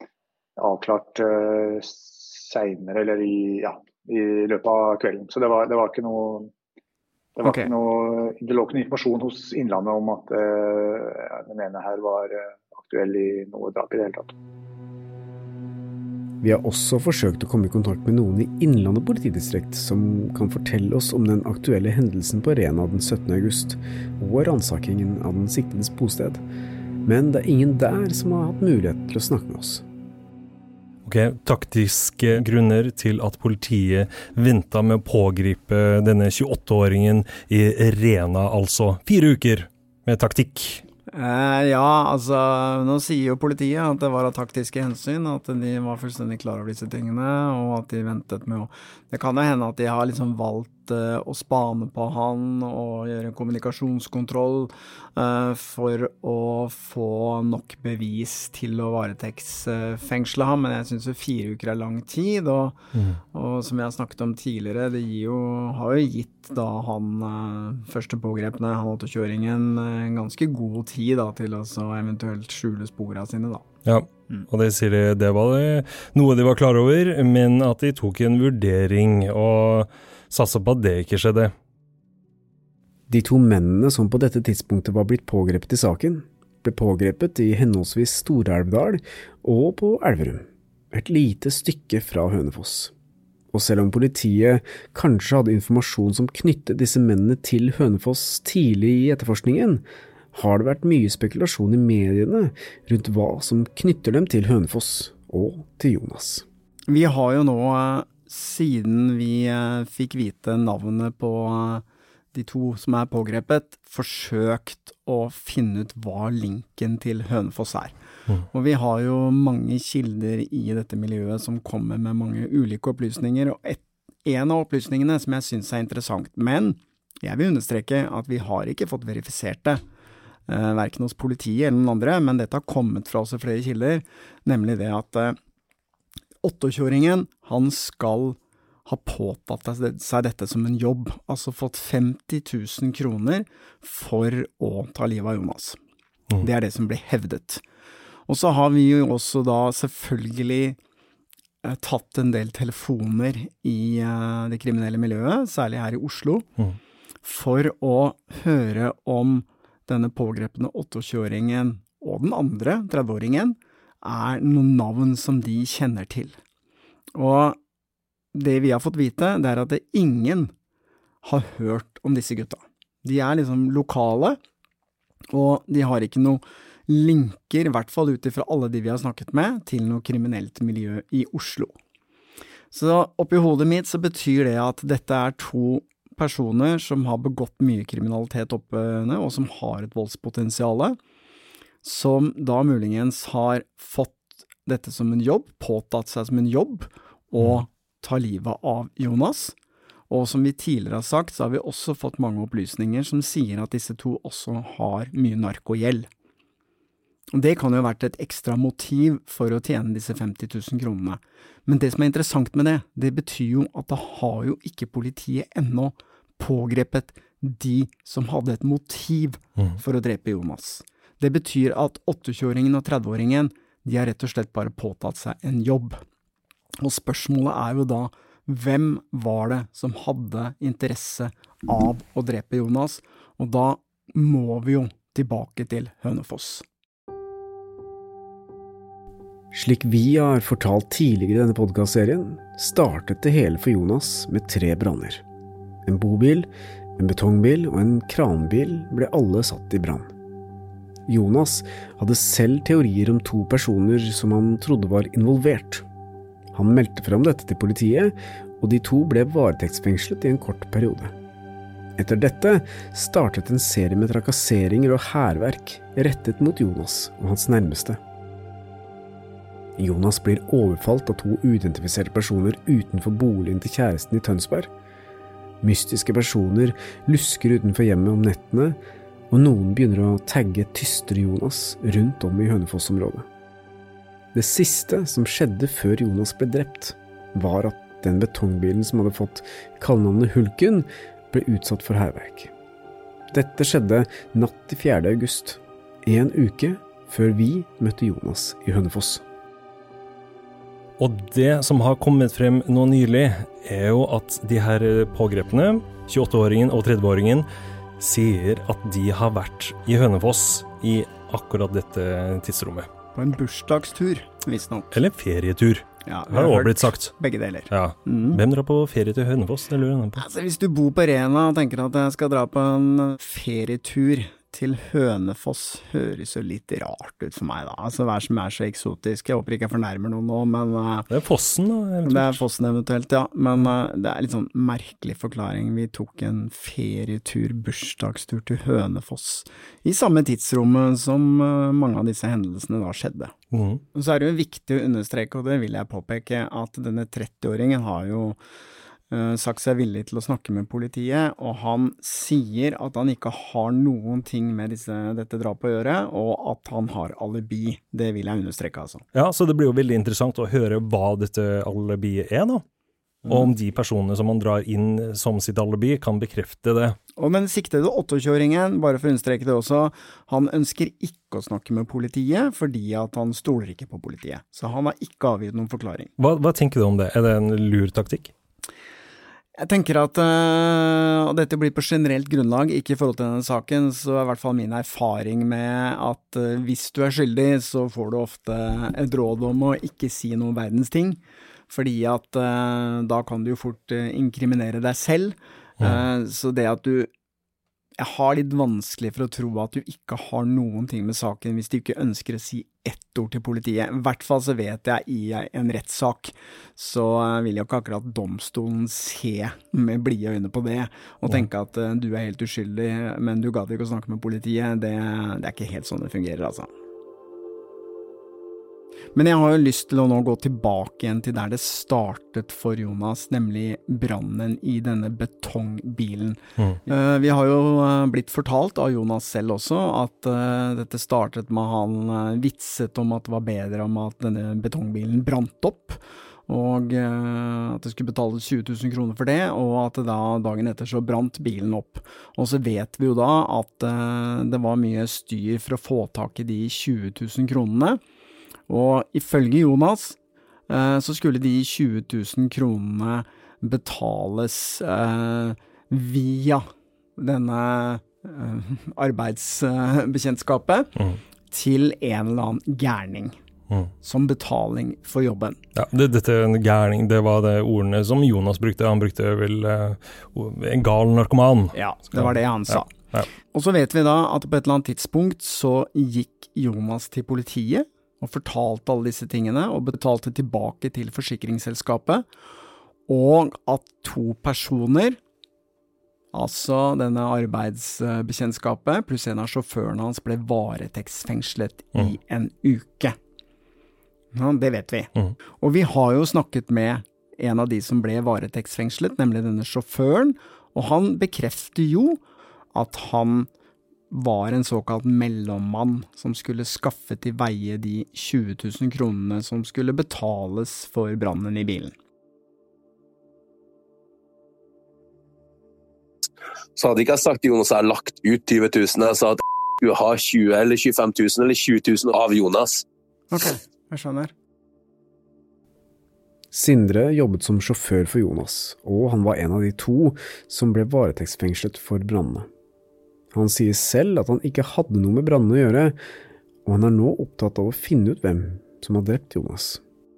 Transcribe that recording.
avklart seinere, eller i, ja, i løpet av kvelden. Så det var, det var ikke noe det, var okay. ikke noe, det lå ikke noe informasjon hos Innlandet om at uh, den ene her var uh, aktuell i noe drap i det hele tatt. Vi har også forsøkt å komme i kontakt med noen i Innlandet politidistrikt som kan fortelle oss om den aktuelle hendelsen på Rena den 17. august, og ransakingen av den siktedes bosted. Men det er ingen der som har hatt mulighet til å snakke med oss. Ok, Taktiske grunner til at politiet venta med å pågripe denne 28-åringen i Rena, altså. Fire uker med taktikk. Eh, ja, altså nå sier jo politiet at det var av taktiske hensyn, at de var fullstendig klar over disse tingene, og at de ventet med å Det kan jo hende at de har liksom valgt uh, å spane på han og gjøre en kommunikasjonskontroll uh, for å få nok bevis til å varetektsfengsle ham. Men jeg syns fire uker er lang tid, og, mm. og, som jeg har snakket om tidligere, det jo, har jo gitt da han uh, første pågrepne, han 28-åringen, en ganske god tid da, til å eventuelt skjule sporene sine, da. Ja, mm. og det sier de, det var det, noe de var klar over, men at de tok en vurdering. og Satser på at det ikke skjedde. De to mennene som på dette tidspunktet var blitt pågrepet i saken, ble pågrepet i henholdsvis Stor-Elvdal og på Elverum, et lite stykke fra Hønefoss. Og selv om politiet kanskje hadde informasjon som knyttet disse mennene til Hønefoss tidlig i etterforskningen, har det vært mye spekulasjon i mediene rundt hva som knytter dem til Hønefoss og til Jonas. Vi har jo nå eh, siden vi eh, fikk vite navnet på eh, de to som er pågrepet, forsøkt å finne ut hva linken til Hønefoss er. Mm. Og vi har jo mange kilder i dette miljøet som kommer med mange ulike opplysninger, og et, en av opplysningene som jeg syns er interessant, men jeg vil understreke at vi har ikke fått verifisert det. Eh, verken hos politiet eller noen andre, men dette har kommet fra oss i flere kilder, nemlig det at eh, 28-åringen, han skal ha påtatt seg dette som en jobb, altså fått 50 000 kroner for å ta livet av Jonas. Mm. Det er det som blir hevdet. Og så har vi jo også da selvfølgelig eh, tatt en del telefoner i eh, det kriminelle miljøet, særlig her i Oslo, mm. for å høre om denne pågrepne 28-åringen og den andre 30-åringen er noen navn som de kjenner til. Og det vi har fått vite, det er at det ingen har hørt om disse gutta. De er liksom lokale, og de har ikke noe linker, i hvert fall ut ifra alle de vi har snakket med, til noe kriminelt miljø i Oslo. Så oppi hodet mitt så betyr det at dette er to personer som har begått mye kriminalitet oppe, og som har et voldspotensial, som da muligens har fått dette som en jobb, påtatt seg som en jobb, å mm. ta livet av Jonas. Og som vi tidligere har sagt, så har vi også fått mange opplysninger som sier at disse to også har mye narkogjeld. Og Det kan jo ha vært et ekstra motiv for å tjene disse 50 000 kronene. Men det som er interessant med det, det betyr jo at da har jo ikke politiet ennå pågrepet de som hadde et motiv mm. for å drepe Jonas. Det betyr at 28-åringen og 30-åringen de har rett og slett bare påtatt seg en jobb. Og spørsmålet er jo da hvem var det som hadde interesse av å drepe Jonas? Og da må vi jo tilbake til Hønefoss. Slik vi har fortalt tidligere i denne podkastserien, startet det hele for Jonas med tre branner. En bobil, en betongbil og en kranbil ble alle satt i brann. Jonas hadde selv teorier om to personer som han trodde var involvert. Han meldte fram dette til politiet, og de to ble varetektsfengslet i en kort periode. Etter dette startet en serie med trakasseringer og hærverk rettet mot Jonas og hans nærmeste. Jonas blir overfalt av to uidentifiserte personer utenfor boligen til kjæresten i Tønsberg. Mystiske personer lusker utenfor hjemmet om nettene, og noen begynner å tagge Tystre-Jonas rundt om i Hønefoss-området. Det siste som skjedde før Jonas ble drept, var at den betongbilen som hadde fått kallenavnet Hulken, ble utsatt for hærverk. Dette skjedde natt til 4. august, en uke før vi møtte Jonas i Hønefoss. Og det som har kommet frem nå nylig, er jo at de her pågrepne, 28-åringen og 30-åringen, sier at de har vært i Hønefoss i akkurat dette tidsrommet. På en bursdagstur, visstnok. Eller ferietur, Ja, vi har det hørt blitt sagt. Begge deler. Ja. Mm. Hvem drar på ferie til Hønefoss? Det lurer jeg på. Altså, hvis du bor på Rena og tenker at jeg skal dra på en ferietur til Hønefoss, høres jo litt rart ut for meg, da. Altså, hva som er så eksotisk? Jeg håper ikke jeg fornærmer noen nå, men eh, Det er Fossen, da. Det er Fossen eventuelt, ja. Men uh, det er litt sånn merkelig forklaring. Vi tok en ferietur, bursdagstur til Hønefoss, i samme tidsrommet som uh, mange av disse hendelsene da skjedde. Mm. Så er det jo viktig å understreke, og det vil jeg påpeke, at denne 30-åringen har jo sagt seg villig til å snakke med politiet, og han sier at han ikke har noen ting med disse, dette drapet å gjøre, og at han har alibi. Det vil jeg understreke, altså. Ja, så det blir jo veldig interessant å høre hva dette alibiet er, da. Og om de personene som man drar inn som sitt alibi, kan bekrefte det. Og den siktede 28-åringen, bare for å understreke det også, han ønsker ikke å snakke med politiet fordi at han stoler ikke på politiet. Så han har ikke avgitt noen forklaring. Hva, hva tenker du om det? Er det en lur taktikk? Jeg tenker at, øh, og dette blir på generelt grunnlag, ikke i forhold til denne saken, så er i hvert fall min erfaring med at øh, hvis du er skyldig, så får du ofte et råd om å ikke si noen verdens ting. Fordi at øh, da kan du jo fort inkriminere deg selv. Ja. Så det at du Jeg har litt vanskelig for å tro at du ikke har noen ting med saken hvis du ikke ønsker å si ett ord til politiet. I hvert fall så vet jeg i en rettssak så eh, vil jo ikke akkurat domstolen se med blide øyne på det og tenke at eh, du er helt uskyldig, men du gadd ikke å snakke med politiet. Det, det er ikke helt sånn det fungerer, altså. Men jeg har jo lyst til å nå gå tilbake igjen til der det startet for Jonas, nemlig brannen i denne betongbilen. Eh, vi har jo eh, blitt fortalt av Jonas selv også at uh, dette startet med han vitset om at det var bedre om at denne betongbilen brant opp. Og eh, at det skulle betales 20 000 kroner for det, og at da dagen etter så brant bilen opp. Og så vet vi jo da at det var mye styr for å få tak i de 20 000 kronene. Og ifølge Jonas eh, så skulle de 20 000 kronene betales eh, via denne eh, arbeidsbekjentskapet til en eller annen gærning. Som betaling for jobben. Ja, det, dette gærning, det var det ordene som Jonas brukte. Han brukte vel en gal narkoman. Ja, det var det han sa. Ja, ja. Og så vet vi da at på et eller annet tidspunkt så gikk Jonas til politiet og fortalte alle disse tingene, og betalte tilbake til forsikringsselskapet, og at to personer, altså denne arbeidsbekjentskapet pluss en av sjåførene hans, ble varetektsfengslet i en uke. Ja, det vet vi. Og vi har jo snakket med en av de som ble varetektsfengslet, nemlig denne sjåføren, og han bekrefter jo at han var en såkalt mellommann som skulle skaffe til veie de 20 000 kronene som skulle betales for brannen i bilen. Så hadde ikke jeg sagt til Jonas at jeg har lagt ut 20 000. Jeg sa at jeg skulle ha 20 eller 25 000 eller 20 000 av Jonas. Ok, jeg skjønner. Sindre jobbet som sjåfør for Jonas, og han var en av de to som ble varetektsfengslet for brannene. Han sier selv at han ikke hadde noe med brannene å gjøre, og han er nå opptatt av å finne ut hvem som har drept Jonas.